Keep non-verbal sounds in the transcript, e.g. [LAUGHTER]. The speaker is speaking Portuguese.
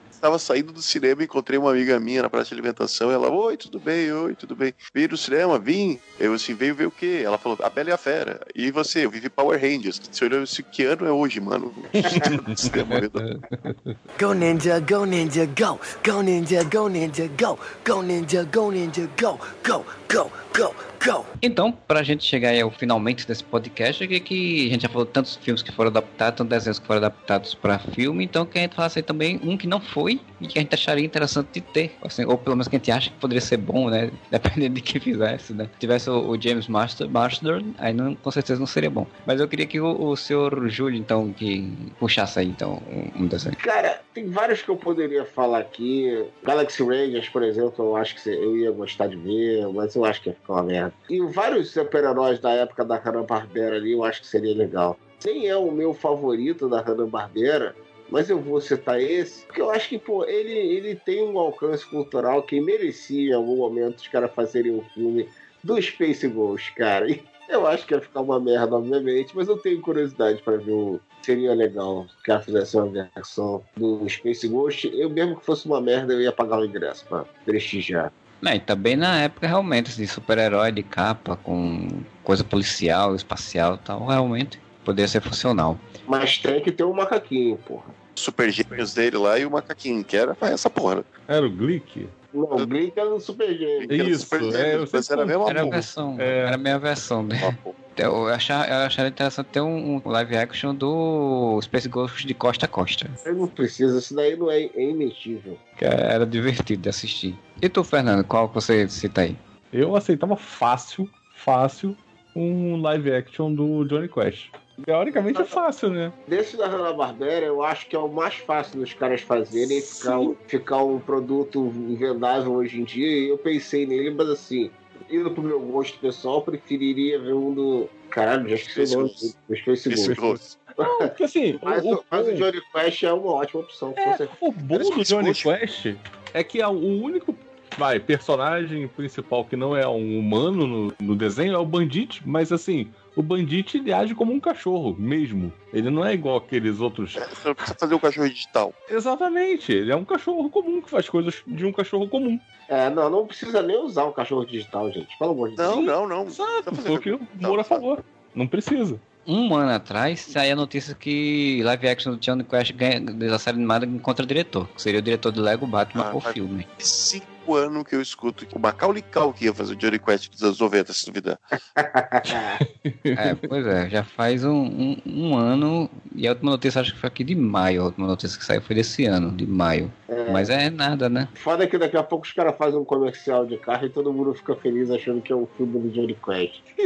Estava saindo do cinema e encontrei uma amiga minha na praça de alimentação. Ela, oi, tudo bem? Oi, tudo bem? Veio no cinema? Vim. Eu assim, veio ver o quê? Ela falou, A Bela e a Fera. E você? Eu vivi Power Rangers. Você olhou assim, que ano é hoje, mano? [LAUGHS] Go ninja, go ninja, go. Go ninja, go ninja, go. Go ninja, go ninja, go. Go, go, go, go. Então, pra gente chegar aí ao finalmente desse podcast, é que, que a gente já falou de tantos filmes que foram adaptados, tantos desenhos que foram adaptados pra filme, então que a gente falasse aí também um que não foi e que a gente acharia interessante de ter, assim, ou pelo menos que a gente acha que poderia ser bom, né? [LAUGHS] Dependendo de quem fizesse, né? Se tivesse o, o James Master, Marsden, aí não, com certeza não seria bom. Mas eu queria que o, o senhor Júlio, então, que puxasse aí, então, um, um desenho. Cara, tem vários que eu poderia falar aqui. Galaxy Rangers, por exemplo, eu acho que eu ia gostar de ver, mas eu acho que ia ficar uma merda. E vários super-heróis da época da Hanna-Barbera ali, eu acho que seria legal. Nem é o meu favorito da Hanna-Barbera, mas eu vou citar esse, porque eu acho que, pô, ele, ele tem um alcance cultural que merecia em algum momento os caras fazerem um filme do Space Ghost, cara. E eu acho que ia ficar uma merda, obviamente, mas eu tenho curiosidade pra ver o. Seria legal que ela fizesse uma versão do Space Ghost. Eu mesmo que fosse uma merda, eu ia pagar o ingresso pra prestigiar. É, e também na época, realmente, de super-herói de capa, com coisa policial, espacial e tal, realmente poderia ser funcional. Mas tem que ter um macaquinho, porra. Super gêmeos dele lá e o macaquinho, que era essa porra. Era o Glick? Não, o Blink era no Super era Isso, Super é, mas era a mesma Era a versão, É. era a minha versão. Uma porra. Eu achava, eu acharia interessante ter um, um live action do Space Ghost de costa a costa. Eu não precisa, isso daí não é, é imetível. Era divertido de assistir. E tu, Fernando, qual que você cita aí? Eu aceitava fácil, fácil, um live action do Johnny Quest. Teoricamente é fácil, né? Desse da Hanna-Barbera, eu acho que é o mais fácil dos caras fazerem ficar, um- ficar um produto vendável hoje em dia. E eu pensei nele, mas assim, indo pro meu gosto pessoal, preferiria ver um do. Caralho, já esqueci o nome. Space Ghost. Não, porque assim, [LAUGHS] Mas, o, o, mas o Johnny Quest é uma ótima opção. É, o bom do Johnny Quest é que é o único vai, personagem principal que não é um humano no, no desenho é o Bandit, mas assim, o Bandit ele age como um cachorro mesmo. Ele não é igual aqueles outros. Você não precisa fazer um cachorro digital. Exatamente, ele é um cachorro comum que faz coisas de um cachorro comum. É, não, não precisa nem usar o cachorro digital, gente. Pelo amor de Deus. Não, não, não. Exato, foi o que o Moura falou. Não precisa. Um ano atrás saiu a notícia que live action do Johnny Quest ganha, da série animada encontra diretor, que seria o diretor do Lego Batman Ah, o mas- filme. Cinco anos que eu escuto que o Macaulay Culkin ia fazer o Johnny Quest dos anos 90, se duvidar. [LAUGHS] É, pois é, já faz um, um, um ano, e a última notícia acho que foi aqui de maio, a última notícia que saiu foi desse ano, de maio. É. Mas é nada, né? Foda que daqui a pouco os caras fazem um comercial de carro e todo mundo fica feliz achando que é um filme do Johnny Quest.